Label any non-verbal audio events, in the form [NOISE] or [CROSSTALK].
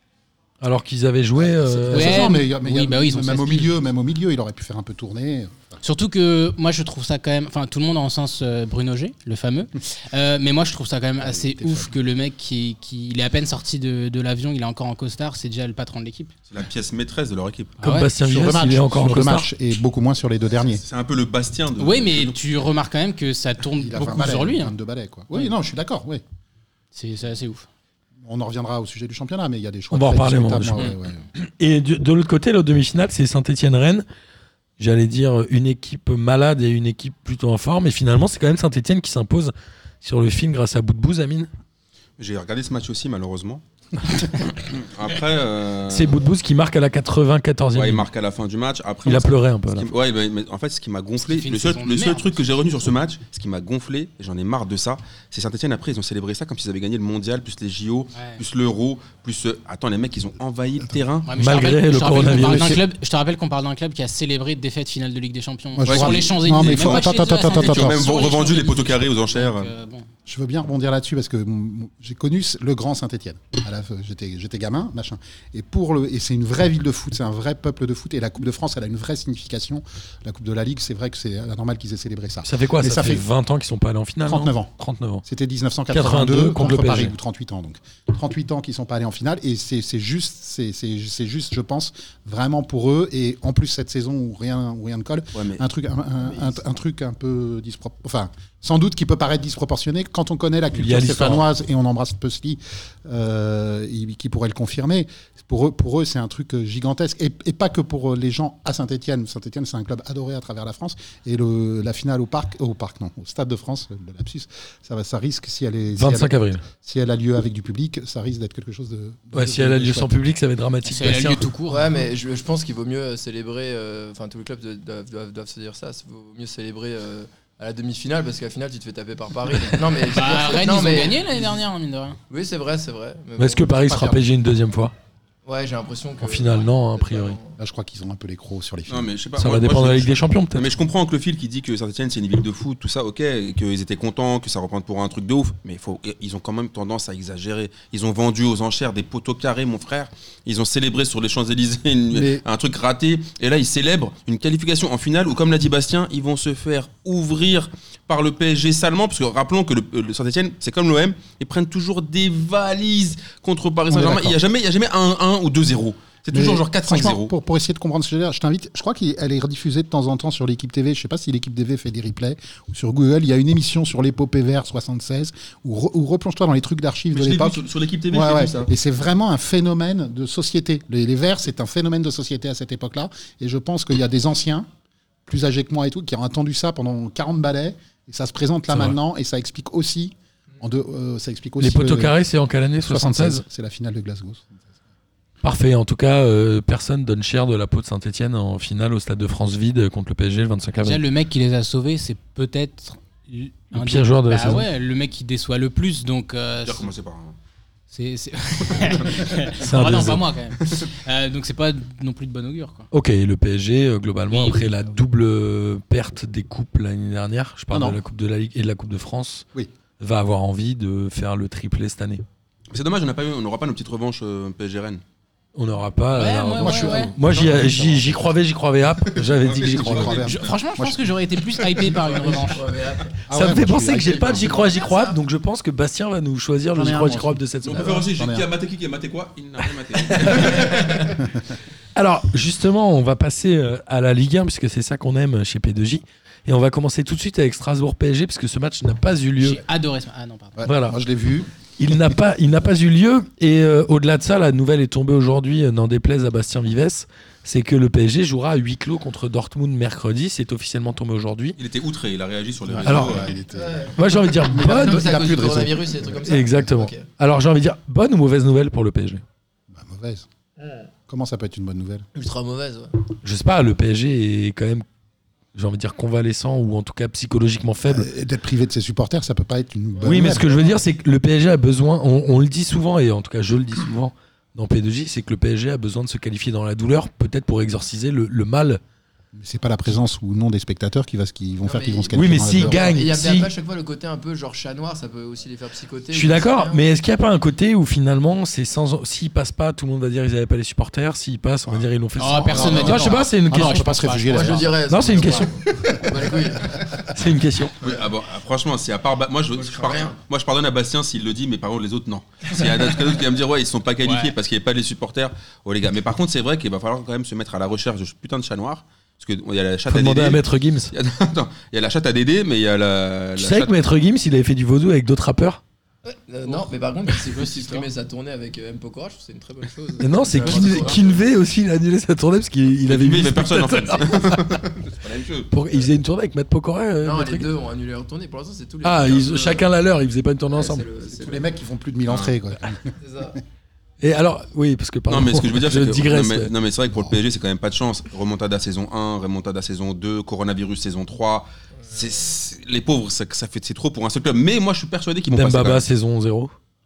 Alors qu'ils avaient joué. euh, Ouais. C'est ça, mais il y a- mais il y a- oui, bah oui, ils ont même au 16 piges. milieu, même au milieu, il aurait pu faire un peu tourner. Surtout que moi je trouve ça quand même, enfin tout le monde en sens euh, Bruno G, le fameux, Euh, mais moi je trouve ça quand même assez t'es ouf que le mec qui, qui- il est à peine sorti de, de l'avion, il est encore en costard, c'est déjà le patron de l'équipe. C'est la pièce maîtresse de leur équipe. Comme Ah ouais Bastien Sur Villès, le match, il est encore en sur le costard. match et beaucoup moins sur les deux derniers. C'est un peu le bastien de. Oui, de- mais de- tu remarques quand même que ça tourne Il a 20 beaucoup balais, sur lui. hein. 22 balais, quoi. Oui, Oui. non, je suis d'accord. Oui. C'est c'est assez ouf. On en reviendra au sujet du championnat, mais il y a des choix. On va en très reparler, discutables, moi, ouais, ouais. Et du- de l'autre côté, la demi-finale, c'est Saint-Etienne-Rennes. J'allais dire euh, une équipe malade et une équipe plutôt en forme. Et finalement, c'est quand même Saint-Etienne qui s'impose sur le film grâce à bout de bouse, Amine. J'ai regardé ce match aussi, malheureusement. Après. euh, C'est bout de bouse qui marque à la 94e. ouais, il minute. marque à la fin du match. Après, il a on- pleuré un peu Ce là. qui- ouais, mais- mais en fait, ce qui m'a gonflé, Parce qu'il fait le une seul, saison de le seul merde. truc que j'ai retenu sur ce match, ce qui m'a gonflé, et j'en ai marre de ça, c'est Saint-Etienne. Après, ils ont célébré ça comme s'ils avaient gagné le mondial, plus les JO, plus l'euro, plus. euh, Attends, les mecs, ils ont envahi le terrain. Ouais, mais je te Malgré rappelle- je le te rappelle qu'on coronavirus. parle d'un club- Je te rappelle qu'on parle d'un club qui a célébré de défaite finale de Ligue des Champions. Moi, je sur crois- les Champs-Élysées. Non, mais il Même faut- pas attends, chez eux, à attends, attends, Saint-Etienne. Ils ont attends. même Sur les revendu les poteaux Champs-Élysées. Bah, carrés aux enchères. Donc, euh, bon. Je veux bien rebondir là-dessus parce que mm, j'ai connu c- le grand Saint-Etienne. J'étais j'étais gamin, machin. Et, pour le- et c'est une vraie ville de foot, c'est un vrai peuple de foot. Et la Coupe de France, elle a une vraie signification. La Coupe de la Ligue, c'est vrai que c'est normal qu'ils aient célébré ça. Ça fait quoi Mais ça, ça fait fait 20 ans qu'ils sont pas allés en finale. non 39 ans. 39 ans. C'était 1982 82 contre, contre le Paris, PSG. ou 38 ans donc. 38 ans qui sont pas allés en finale et c'est c'est juste, c'est- c'est c'est juste, je pense, vraiment pour eux et en plus cette saison où rien, où rien ne colle, Ouais, mais- un truc, un, un- un- un truc un peu dispro- enfin, sans doute qui peut paraître disproportionné quand on connaît la Il y a culture l'histoire. stéphanoise et on embrasse Pesli, euh, il- qui pourrait le confirmer. Pour eux, pour eux, c'est un truc euh, gigantesque et, et pas que pour euh, les gens à Saint-Étienne. Saint-Étienne, c'est un club adoré à travers la France et le, la finale au parc, au parc non, au stade de France, euh, le lapsus, ça va, ça risque si elle est si elle- 25 avril. si elle a lieu avec du public, ça risque d'être quelque chose de. de- Ouais, si elle a de lieu chouette. sans public, ça va être dramatique. C'est la Bastien. lieu tout court. hein. Ouais, mais je, je pense qu'il vaut mieux euh, célébrer. euh, Enfin, tous les clubs de- doivent, doivent, doivent se dire ça. Il vaut mieux célébrer euh, à la demi-finale parce qu'à la finale, tu te fais taper [LAUGHS] par Paris. Donc, non, mais. je veux Bah, dire, Rennes, non, ils mais- ont gagné l'année dernière, hein, mine de rien. Oui, c'est vrai, c'est vrai. Mais Mais Est-ce que bon, Paris faut sera pas faire- pégé une deuxième fois Ouais, j'ai l'impression que. En finale, non, a priori. Là, je crois qu'ils ont un peu les crocs sur les films. Non, mais je sais pas, Ça Bah, moi- va moi, dépendre de la je- Ligue des Champions peut-être. Non, mais je comprends que le fil qui dit que Saint-Etienne c'est une ville de foot, tout ça, ok, et qu'ils étaient contents, que ça représente pour un truc de ouf, mais il faut, ils ont quand même tendance à exagérer. Ils ont vendu aux enchères des poteaux carrés, mon frère. Ils ont célébré sur les Champs-Élysées une- Mais- un truc raté, et là ils célèbrent une qualification en finale où, comme l'a dit Bastien, ils vont se faire ouvrir par le PSG salement, parce que rappelons que le, euh, le Saint-Etienne, c'est comme l'OM, ils prennent toujours des valises contre Paris On est Saint-Germain. d'accord. Il n'y a jamais, il y a jamais un 1 ou 2-0. C'est toujours Mais genre franchement, 4-5-0. Pour, pour essayer de comprendre ce que je veux dire, je t'invite. Je crois qu'elle est rediffusée de temps en temps sur l'équipe TV. Je sais pas si l'équipe TV fait des replays ou sur Google. Il y a une émission sur l'épopée vert 76 où, re- où replonge-toi dans les trucs d'archives Mais de je l'ai vu l'époque. sur, sur l'équipe TV, Ouais, j'ai ouais. vu ça. Et c'est vraiment un phénomène de société. Les, les Verts, c'est un phénomène de société à cette époque-là. Et je pense qu'il y a des anciens, plus âgés que moi et tout, qui ont attendu ça pendant 40 balais. Et ça se présente là C'est vrai. maintenant. Et ça explique aussi. En deux, euh, ça explique aussi Les poteaux le- carrés, c'est en quelle année 76 C'est la finale de Glasgow. Parfait. En tout cas, euh, personne donne cher de la peau de Saint-Etienne en finale au Stade de France vide contre le PSG le 25 Déjà, avril. le mec qui les a sauvés, c'est peut-être le pire joueur de la saison. Bah ouais, le mec qui déçoit le plus, donc euh, J'ai recommencé par un- [LAUGHS] c'est. c'est- C'est un Ah non, des- pas moi quand même. Euh, donc c'est pas non plus de bonne augure quoi. Ok, et le PSG, euh, globalement, Oui, après oui. la double perte des coupes l'année dernière, je parle Ah non. de la Coupe de la Ligue et de la Coupe de France, Oui. va avoir envie de faire le triplé cette année. Mais C'est dommage, on n'a pas eu- on n'aura pas nos petites revanches euh, PSG Rennes. On n'aura pas. Ouais, euh, ouais, moi, ouais, je- ouais. moi, j'y- j'y j'y croyais, j'y croyais, hop, j'avais dit que j'y J'y croyais. crois. Je- franchement, je pense que j'aurais été plus [LAUGHS] hypé par une revanche. Ah ça ouais, me fait moi, je penser suis que j'ai hypé, pas hein. de j'y crois, j'y crois, donc je pense que Bastien va nous choisir le J'en ai j'y un, crois, j'y moi crois de cette On semaine. peut faire aussi, j'ai j'en ai qui un. a maté qui, qui a maté quoi Il n'a rien maté. Alors, justement, on va passer euh, à la Ligue 1, puisque c'est ça qu'on aime chez P2J. Et on va commencer tout de suite avec Strasbourg-PSG, puisque ce match n'a pas eu lieu. J'ai adoré ce Ah non, pardon. Ouais, Voilà. Moi, je l'ai vu. Il n'a pas, il n'a pas eu lieu. Et euh, au-delà de ça, la nouvelle est tombée aujourd'hui, euh, n'en déplaise à Bastien Vives, c'est que le PSG jouera à huis clos contre Dortmund mercredi. C'est officiellement tombé aujourd'hui. [LAUGHS] Il était outré, il a réagi sur les réseaux. Alors, euh, il était- Moi, j'ai envie de dire bonne. il a plus de raison. coronavirus et des trucs comme ça. Exactement. Ok. Alors, j'ai envie de dire bonne ou mauvaise nouvelle pour le PSG. Bah, mauvaise. Hmm. Comment ça peut être une bonne nouvelle Ultra mauvaise. ouais. Je sais pas, le PSG est quand même, j'ai envie de dire convalescent ou en tout cas psychologiquement faible. Euh, D'être privé de ses supporters, ça peut pas être une bonne oui, mais nouvelle. ce que je veux dire, c'est que le PSG a besoin, on, on le dit souvent, et en tout cas je le dis souvent dans P2J, c'est que le PSG a besoin de se qualifier dans la douleur, peut-être pour exorciser le, le mal. C'est pas la présence ou non des spectateurs qui va ce qu'ils vont Non, faire mais- qu'ils vont se Oui, mais qualifier. dans la s'ils douleur. Et il y gagnent, a si, pas à chaque fois le côté un peu genre chat noir, ça peut aussi les faire psychoter. je suis ou d'accord, sais rien. mais est-ce qu'il n'y a pas un côté où finalement, c'est sans, s'ils passent pas, tout le monde va dire ils n'avaient pas les supporters, s'ils passent, on va dire ils l'ont fait Oh, sans. personne Non, n'a dit je sais non. pas, c'est une Ah non, on question. peut pas se réfugier Moi je là. dirais. Non, c'est une question. Bonne couille. C'est une question. oui, ah bon, ah, franchement, si à part. Ba- Moi, je, Moi, je je crois par- rien. moi, je pardonne à Bastien s'il le dit, mais par contre, les autres, [LAUGHS] non. S'il y a quelqu'un d'autre qui va me dire, ouais, ils sont pas qualifiés Ouais. parce qu'il n'y a pas les supporters, oh les gars. Mais par contre, c'est vrai qu'il va falloir quand même se mettre à la recherche de ce putain de chat noir. Parce qu'il y a la chatte Faut à demander à Dédé. Maître Gims. Il y a- [LAUGHS] attends, il y a la chatte à Dédé, mais il y a la. Tu la sais chatte- que Maître Gims, il avait fait du vaudou avec d'autres rappeurs Euh, Non, mais par contre, il s'est plus supprimé sa tournée avec euh, M. Pokora, je trouve que c'est une très bonne chose. Euh, Et Non, c'est Ouais, c'est Kinve- vrai. Kinvey aussi, il a annulé sa tournée parce qu'il il avait mais huit il y avait personne en fait. spectateurs. [LAUGHS] C'est pas la même chose. Pour- il faisait une tournée avec Matt Pokora. euh, Non, Maître les Gims. deux ont annulé leur tournée. Pour l'instant, c'est tous les. Ah, mecs un ils- peu- chacun la leur, ils faisaient pas une tournée Ouais, ensemble. c'est le- c'est Tous le- les mecs qui font plus de 1000 entrées. Quoi. c'est ça. Et alors, oui, parce que pardon, Non, mais ce que je veux [LAUGHS] dire, c'est que. digresse. non, mais, non, mais c'est vrai que pour le PSG, c'est quand même pas de chance. Remontada saison 1, remontada saison 2, coronavirus saison 3. C'est- c'est- les pauvres, ça, ça fait, c'est trop pour un seul club. Mais moi, je suis persuadé qu'ils vont passer. Dembaba saison 0.